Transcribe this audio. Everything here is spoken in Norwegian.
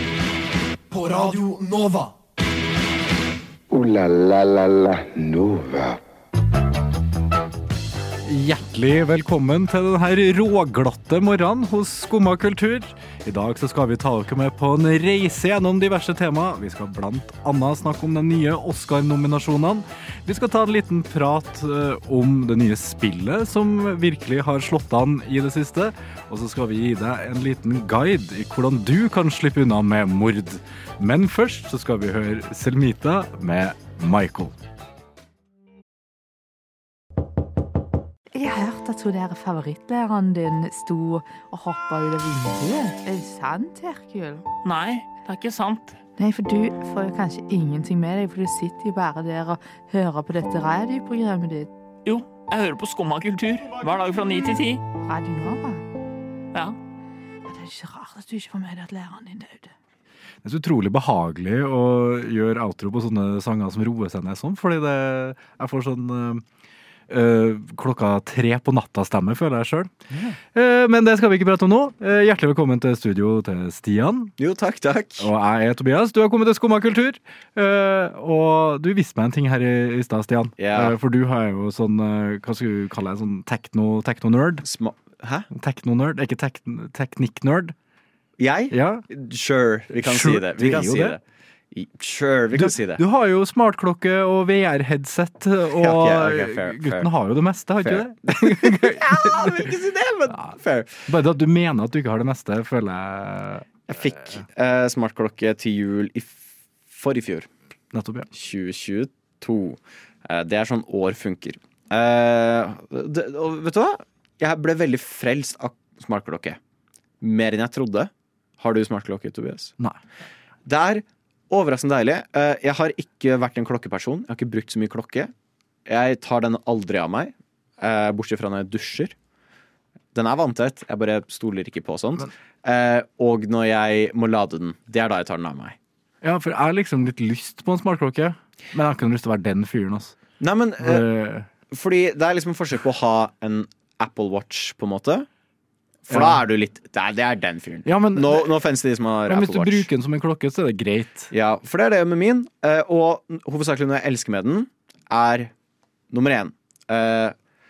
På Radio Nova. Ooh la la la la Nova. Hjertelig velkommen til denne råglatte morgenen hos Skumma kultur. I dag så skal vi ta dere med på en reise gjennom diverse temaer. Vi skal blant annet snakke om de nye Oscar-nominasjonene. Vi skal ta en liten prat eh, om det nye spillet som virkelig har slått an i det siste. Og så skal vi gi deg en liten guide i hvordan du kan slippe unna med mord. Men først så skal vi høre Selmita med Michael. Jeg har hørt at hun der favorittlæreren din sto og hoppa ut av vinduet. Er det sant, Herkul? Nei, det er ikke sant. Nei, for du får jo kanskje ingenting med deg, for du sitter jo bare der og hører på dette radioprogrammet ditt. Jo, jeg hører på Skumma kultur hver dag fra ni til ti. Radio Nova. Ja. Ja, Det er ikke rart at du ikke får med deg at læreren din døde. Det er så utrolig behagelig å gjøre outro på sånne sanger som roer seg ned sånn, fordi det, jeg får sånn eh, eh, klokka tre på natta-stemme, føler jeg sjøl. men det skal vi ikke prate om nå. Eh, hjertelig velkommen til studio til Stian. Jo, takk, takk. Og jeg er Tobias. Du har kommet til Skumma kultur. Eh, og du viste meg en ting her i, i stad, Stian. Ja. Eh, for du har jo sånn eh, Hva skal du kalle det? Sånn techno- techno-nerd? Sma Hæ? Techno-nerd? Ikke tek teknikk-nerd? Jeg? Ja. Sure, vi kan Sure, si det. Vi det er kan jo si det. det. I- Sure, vi Du, kan si det. du har jo smartklokke og VR-headset, og Ja, ok, ok, fair, gutten fair. har jo det meste, har ikke Fair. det? Ja, vi kan ikke si det, men fair. Bare det at du mener at du ikke har det meste, føler jeg Jeg fikk eh, smartklokke til jul i f- for i fjor. nettopp ja. 2022. Eh, det er sånn år funker. Eh, det, og vet du hva? Jeg ble veldig frelst av smartklokke. Mer enn jeg trodde. Har du smartklokke, Tobias? Nei. Det er overraskende deilig. Eh, Jeg har ikke vært en klokkeperson. Jeg har ikke brukt så mye klokke. Jeg tar den aldri av meg, eh, bortsett fra når jeg dusjer. Den er vanntett, jeg bare stoler ikke på sånt. Eh, Og når jeg må lade den. Det er da jeg tar den av meg. Ja, for jeg har liksom litt lyst på en smartklokke, men jeg har ikke noe lyst til å være den fyren, altså. Nei, men Eh, eh, Fordi det er liksom en forskjell på å ha en Apple Watch, på en måte. For da Ja. er du litt Det er, det er den fyren. Ja, men, Nå, nå fens til de som har men Apple hvis du Watch. bruker den som en klokke, så er det greit. Ja, for det er det med min. eh, Og hovedsakelig når jeg elsker med den, er nummer én eh,